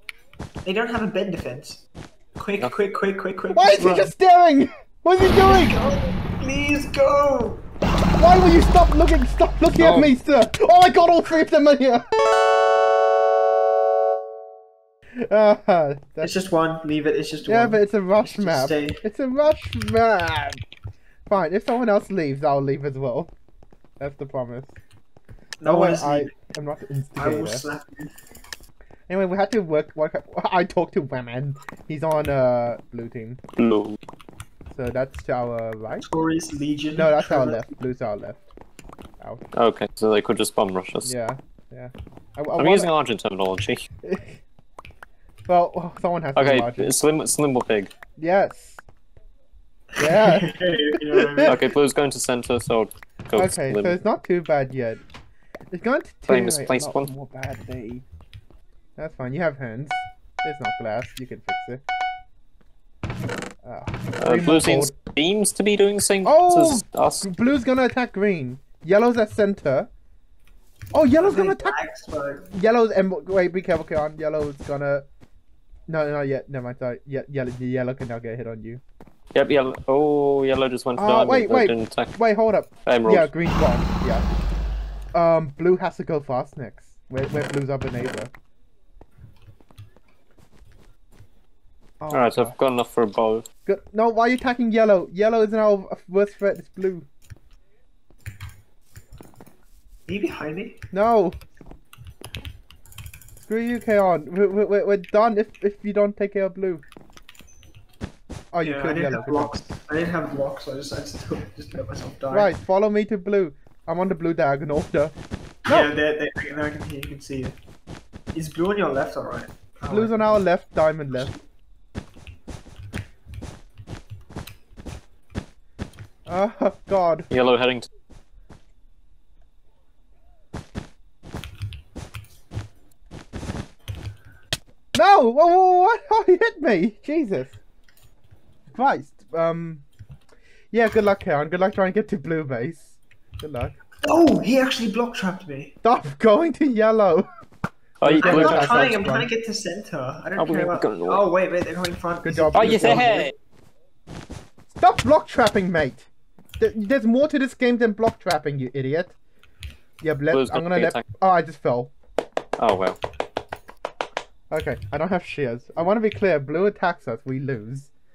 They don't have a bed defense. Quick, No. quick, quick, quick, quick. Why is he run. just staring? What's he doing? Go, please go. Why will you stop looking? Stop looking at me, sir! Oh my god, all three of them are here! Uh, It's that's, just one. Leave it. It's just yeah, one. Yeah, but it's a rush Just map. stay. It's a rush map! Fine, if someone else leaves, I'll leave as well. That's the promise. No Oh, one wait, I. I'm not the I will instigator. slap you. Anyway, we had to work. work I talked to Women. He's on uh blue team, No. so that's to our right. Tories Legion. No, that's our left. Blue's our left. Out. Okay, so they could just bomb rush us. Yeah, yeah. I, I I'm wanna- using Argent terminology. well, someone has to Okay, watch it. Slim Slimble Pig. Yes. Yeah. you know I mean? Okay, Blue's going to center, so go okay, Slim. so it's not too bad yet. It's going to Play take misplaced a lot one. more bad day. That's fine. You have hands. It's not glass. You can fix it. Ah, Uh, blue seems, seems to be doing the same Oh! as us. Blue's gonna attack green. Yellow's at center. Oh, yellow's gonna attack. Yellow's em- wait. Be careful, Keon. Yellow's gonna. No, not yet. Never mind. Sorry. Ye- yellow, yellow can now get hit on you. Yep, yellow. Oh, yellow just went Oh, diamond, wait, wait. Wait, hold up. emerald. Yeah, green's gone. Yeah. Um, blue has to go fast next. Where, where blue's other neighbor. Oh, Alright, so I've got enough for both. Good. No, why are you attacking yellow? Yellow is our worst threat. It's blue. Are you behind me? No. Screw you, Keon. We're, we're, we're done if if you don't take care of blue. Oh, you yeah, I killed didn't yellow. have good blocks. I didn't have blocks, so I just I just, just let myself die. Right, follow me to blue. I'm on the blue diagonal. Duh. Yeah, No, there, there, there I can hear, you can see it. Is blue on your left or right? Oh, blue's on our left, diamond left. Oh God. Yellow heading to... No! Whoa, whoa, whoa, what? Oh, he hit me! Jesus. Christ. Um. Yeah, good luck, Karen. Good luck trying to get to blue base. Good luck. Oh, he actually block trapped me. Stop going to yellow. Oh, you I'm I'm not not trying. I'm trying to get to center. I don't Oh, care we're about. going- Oh wait, wait, they're going front. Good job. Oh, yes, Good job. hey! Stop block trapping, mate. There's more to this game than block trapping, you idiot. Yeah, let, I'm gonna the let. attack. Oh, I just fell. Oh, well. Okay, I don't have shears. I want to be clear. Blue attacks us, we lose.